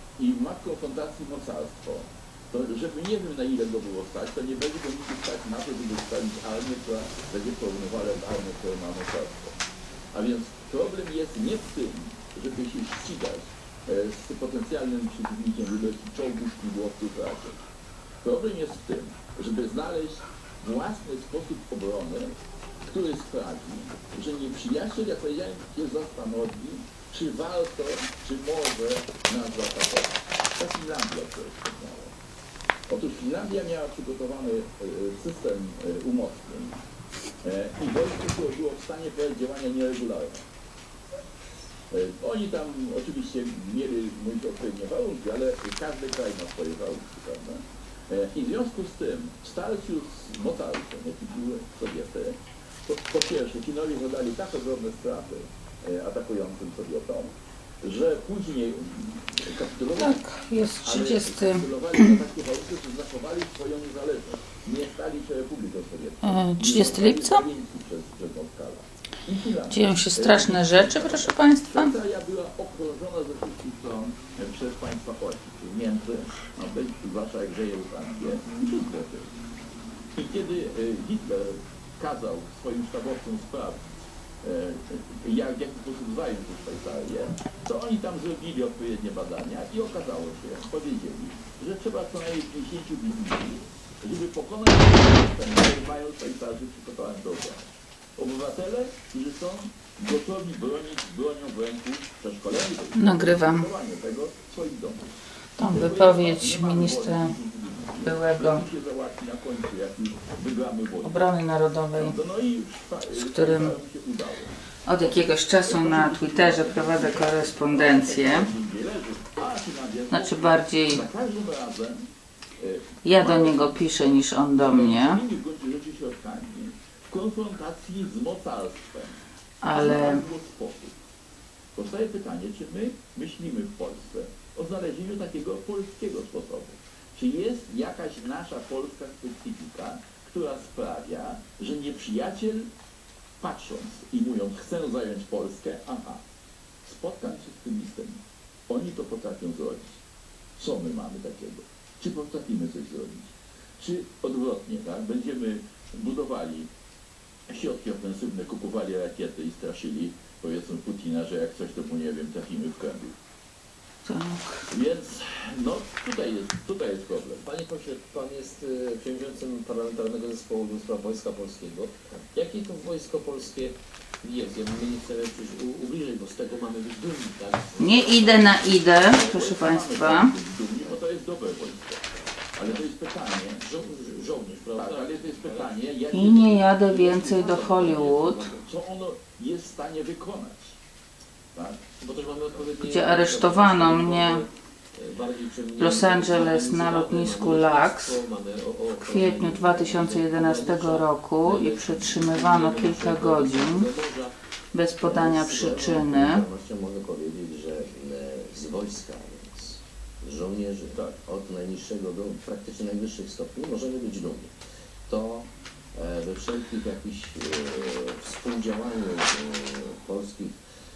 i ma w konfrontacji mocarstwo, to żeby nie wiem na ile go było stać, to nie będzie go nigdy stać na to, żeby stawić armię, która będzie porównywała z armią, która ma mocarstwo. A więc problem jest nie w tym, żeby się ścigać e, z potencjalnym przeciwnikiem w ilości czołgów, śmigłowców, rakiet. Problem jest w tym, żeby znaleźć własny sposób obrony, który sprawi, że nieprzyjaciel, jak powiedziałem, się zastanowi, czy warto, czy może nas zaatakować. Ta Finlandia, wspomniałem. Otóż Finlandia miała przygotowany e, system e, umocnień i wojsko było w stanie prowadzić działania nieregularne. E, Oni tam oczywiście mieli mówić odpowiednie warunki, ale każdy kraj ma swoje warunki, prawda? E, I w związku z tym w starciu z mocarstwem, jaki były Sowiety, po, po pierwsze Finowie zadali tak ogromne straty e, atakującym Sowietom, że później kapitulowali. Tak, jest Ale 30. kapitulowali na takie warunki, że zachowali swoją niezależność. Nie stali się Republiką Sowiecką. E, Nie 30 zostali lipca? Dzieją się straszne rzeczy, proszę Państwa. Szwajcaria była okrążona ze wszystkich stron e, przez państwa Polski, czyli Niemcy, no, być zwłaszcza jak grzeje Francję i kiedy e, Hitler kazał swoim sztabowcom e, jak, w jaki sposób zająć tę Szwajcarię, to oni tam zrobili odpowiednie badania i okazało się, powiedzieli, że trzeba co najmniej 50 wizji, żeby pokonać ten, który mają Szwajcarzy przygotowaną do obrony. Obywatele, którzy są gotowi bronić bronią w ręku, przeszkoleni do Nagrywam. tego swoich domach. Tą wypowiedź ministra byłego obrony narodowej. Z którym-. Od jakiegoś czasu na Twitterze prowadzę korespondencję. Znaczy bardziej ja do niego piszę niż on do mnie, ale. Powstaje pytanie, czy my myślimy w Polsce o znalezieniu takiego polskiego sposobu. Czy jest jakaś nasza polska specyfika, która sprawia, że nieprzyjaciel patrząc i mówiąc, chcę zająć Polskę, aha, spotkam się z tym listem. Oni to potrafią zrobić. Co my mamy takiego? Czy potrafimy coś zrobić? Czy odwrotnie, tak? Będziemy budowali środki ofensywne, kupowali rakiety i straszyli, powiedzmy, Putina, że jak coś, to mu, nie wiem, trafimy w Kreml. Tak. Więc, no, tutaj jest, tutaj jest problem. Panie pośle, pan jest y, przewodniczącym Parlamentarnego Zespołu do Spraw Wojska Polskiego. Jakie to wojsko polskie jest? Ja my nie chcemy przecież u- ubliżyć, bo z tego mamy być dumni, tak? Nie idę na idę, proszę Państwa. Dumni, bo to jest dobre wojsko. Ale to jest pytanie, Żo- żo- żołnierz, prawda? tak, ale to jest pytanie, jakie- I nie jadę więcej do Hollywood, co ono jest w stanie wykonać. Tak? Bo też mamy odpowiednie... Gdzie aresztowano mnie w Los Angeles na lotnisku Lax w kwietniu 2011 roku i przetrzymywano kilka godzin bez podania przyczyny. Z pewnością mogę powiedzieć, że e, z wojska, więc żołnierzy, Tak. od najniższego do praktycznie najwyższych stopni możemy być dumni. To e, we wszelkich jakichś e, współdziałaniu e, polskich